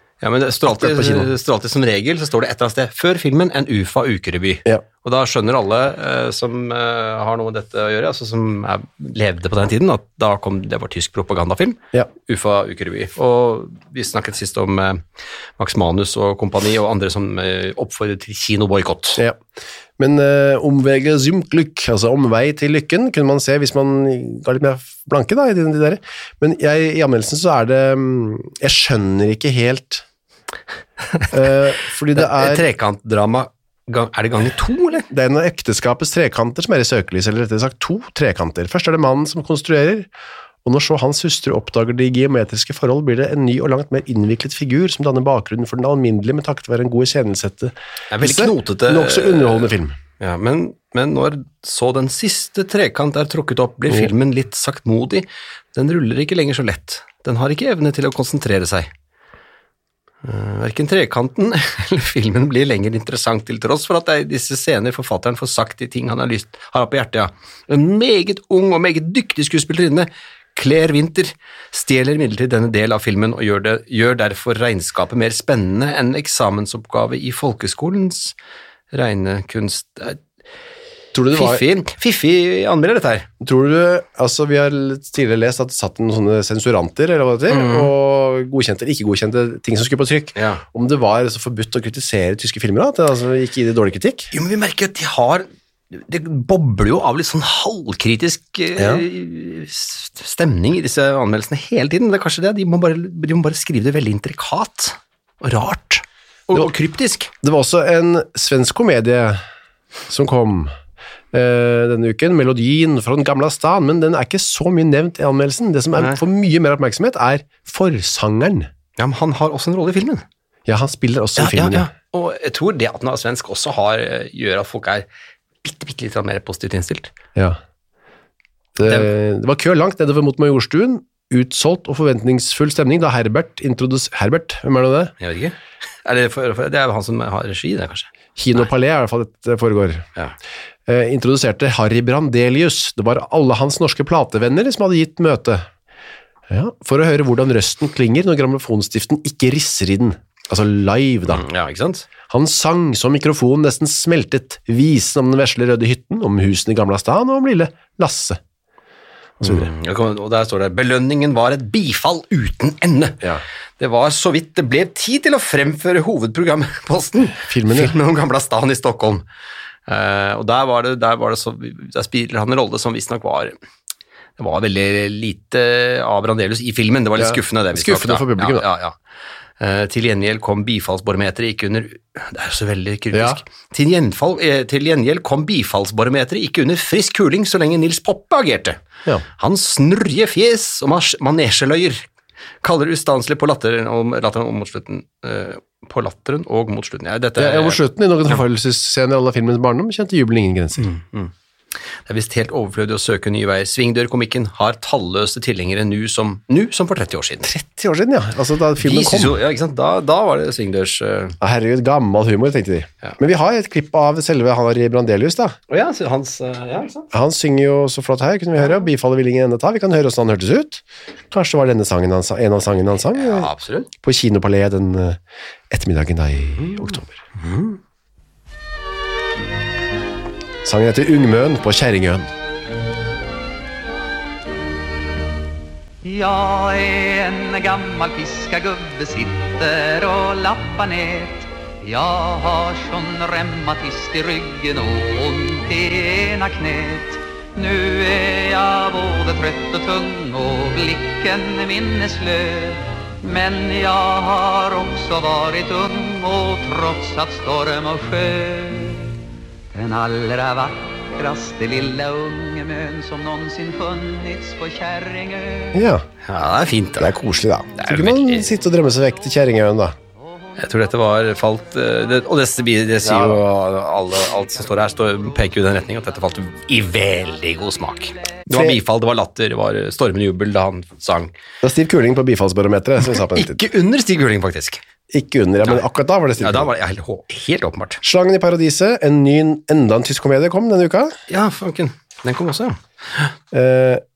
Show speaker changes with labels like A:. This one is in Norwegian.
A: Ja, men det står alltid,
B: Akkurat på kino.
A: det står alltid som regel så står det et eller annet sted før filmen en UFA ukerevy.
B: Ja.
A: Og da skjønner alle eh, som eh, har noe med dette å gjøre, altså som er, levde på den tiden, at da kom det var tysk propagandafilm,
B: Ja.
A: UFA ukerevy. Og vi snakket sist om eh, Max Manus og kompani og andre som eh, oppfordret til kinoboikott.
B: Ja. Men uh, omvege zymklykk, altså omvei til lykken, kunne man se hvis man ga litt mer blanke da, i de, de der. Men jeg, i anmeldelsen så er det mm, Jeg skjønner ikke helt Eh, Fordi det er,
A: Trekantdrama, gang- er det ganger to, eller?
B: det er en av ekteskapets trekanter som er i søkelyset, eller rettere sagt to trekanter. Først er det mannen som konstruerer, og når så hans hustru oppdager de geometriske forhold, blir det en ny og langt mer innviklet figur som danner bakgrunnen for den alminnelige, men takket være en god iscenesette.
A: Det er veldig knotete. eh,
B: Nokså underholdende film.
A: Ja, men, men når så den siste trekant er trukket opp, blir filmen litt saktmodig. Den ruller ikke lenger så lett. Den har ikke evne til å konsentrere seg. Eh, Verken trekanten eller filmen blir lenger interessant, til tross for at det er i disse scener forfatteren får sagt de ting han har, lyst, har på hjertet. Ja. En meget ung og meget dyktig skuespillerinne, Claire Winther, stjeler imidlertid denne del av filmen og gjør, det, gjør derfor regnskapet mer spennende enn eksamensoppgave i folkeskolens regnekunst. Det er
B: Tror du det var...
A: Fiffig, fiffig anmelder dette her.
B: Tror du, altså Vi har tidligere lest at det satt noen sånne sensuranter eller hva det heter, og godkjente eller ikke godkjente ting som skulle på trykk.
A: Mm. Ja.
B: Om det var altså, forbudt å kritisere tyske filmer? da, at det altså, Ikke gi det dårlig kritikk?
A: Jo, men vi merker at de har Det bobler jo av litt sånn halvkritisk eh, s- stemning i disse anmeldelsene hele tiden. Det er kanskje det. De må bare, de må bare skrive det veldig intrikat og rart. og, og kryptisk.
B: Det var også en svensk komedie som kom eh, denne uken, Melodien fra den gamle stan, men den er ikke så mye nevnt i anmeldelsen. Det som er
A: Nei.
B: for mye mer oppmerksomhet er forsangeren.
A: Ja, men han har også en rolle i filmen.
B: Ja, han spiller også
A: Ja,
B: i filmen.
A: ja,
B: Ja,
A: ja. Og jeg tror det at han er svensk også har, eh, gjør at folk er bitte, bitte litt sånn mer positivt innstilt.
B: Ja. Det, det var kø langt nedover mot Majorstuen. Utsolgt og forventningsfull stemning da Herbert introdus... Herbert, hvem er det det?
A: Jeg vet ikke. Er det, for, for, det er jo han som har regi, det, kanskje.
B: Kino Palais er i hvert fall det foregår.
A: Ja.
B: Eh, introduserte Harry Brandelius. Det var alle hans norske platevenner som hadde gitt møte. Ja, for å høre hvordan røsten klinger når grammofonsstiften ikke risser i den. Altså live, da.
A: Ja, ikke sant?
B: Han sang så mikrofonen nesten smeltet, visen om den vesle røde hytten, om husene i Gamla Stan og om lille Lasse. Og så videre.
A: Det kom- Mm. Og der står det 'Belønningen var et bifall uten ende'.
B: Ja.
A: Det var så vidt det ble tid til å fremføre hovedprogramposten.
B: Filmen, ja.
A: om gamle stan i Stockholm. Eh, og der, var det, der, var det så, der spiller han en rolle som visstnok var Det var veldig lite av Brandelius i filmen. Det var litt
B: Ja,
A: skuffende. det visstnok,
B: skuffende
A: da.
B: for publikum,
A: Ja, ja, ja. Eh, til gjengjeld kom bifallsbarometeret ikke under Det er jo så veldig kryptisk. Til, gjenfall, eh, til gjengjeld kom bifallsbarometeret ikke under frisk kuling så lenge Nils Poppe agerte.
B: Ja.
A: Hans snurrige fjes og mas- manesjeløyer kaller ustanselig på latteren, om, latteren og mot slutten. eh, på latteren og mot slutten. Ja, dette,
B: Ja, mot slutten, i noen forfølgelsesscener i alle filmens barndom, kjente jubelen ingen grenser.
A: Mm. Det er visst helt overflødig å søke nye veier. Svingdørkomikken har talløse tilhengere nå som, nå som for 30 år siden.
B: 30 år siden, ja. Altså, da
A: Vi
B: filmen
A: synes
B: kom.
A: jo, ja, ikke sant? Da, da var det svingdørs... eh, Å
B: Ja, Herregud, gammel humor, tenkte de. Men vi har et klipp av selve Harry Brandelius, da.
A: ja, hans...
B: eh,
A: ja, ikke sant?
B: Han synger jo så flott her, kunne vi høre. Bifaller vil ingen ende ta. Vi kan høre hvordan han hørtes ut. Kanskje det var denne sangen han, sa- en av sangene han sang
A: Ja,
B: eh,
A: absolutt.
B: på Kinopalais den eh, ettermiddagen da i
A: Mm.
B: oktober. Sangen heter Ungmøn på Kjerringøen.
C: Jag är en gammal fiskargubbe, sitter och lappar nät Jag har sån reumatist i ryggen och ont i ena knät Nu är jag både trött och tung och blicken minneslö Men jag har också varit ung och trotsat storm och sjö den allra vackraste lilla ungemön som någonsin funnits på Kärringö
B: Ja,
A: Ja, det er fint.
B: det
A: Da.
B: er koselig, da.
A: Det
B: Så
A: er
B: kunne man
A: veldig-
B: sitte og drømme seg vekk til Kjerringøen, da.
A: Jeg tror dette var falt... eh, Det, og det, det sier jo alle, alt som står her, står, peker jo i den retningen at dette falt i veldig god smak. Det var
B: Tre-
A: bifall, det var latter, det var eh, stormende jubel da han sang.
B: Det var stiv kuling på bifallsbarometeret, som vi sa på den tiden.
A: Ikke under Stig Guling, faktisk.
B: Ikke under, ja, men akkurat da var det stiv
A: Ja, da
B: kuling.
A: var det helt, helt åpenbart.
B: Slangen i paradiset, en ny, enda en tysk komedie kom denne uka.
A: Ja, fanken. Den kom også, ja.
B: Eh,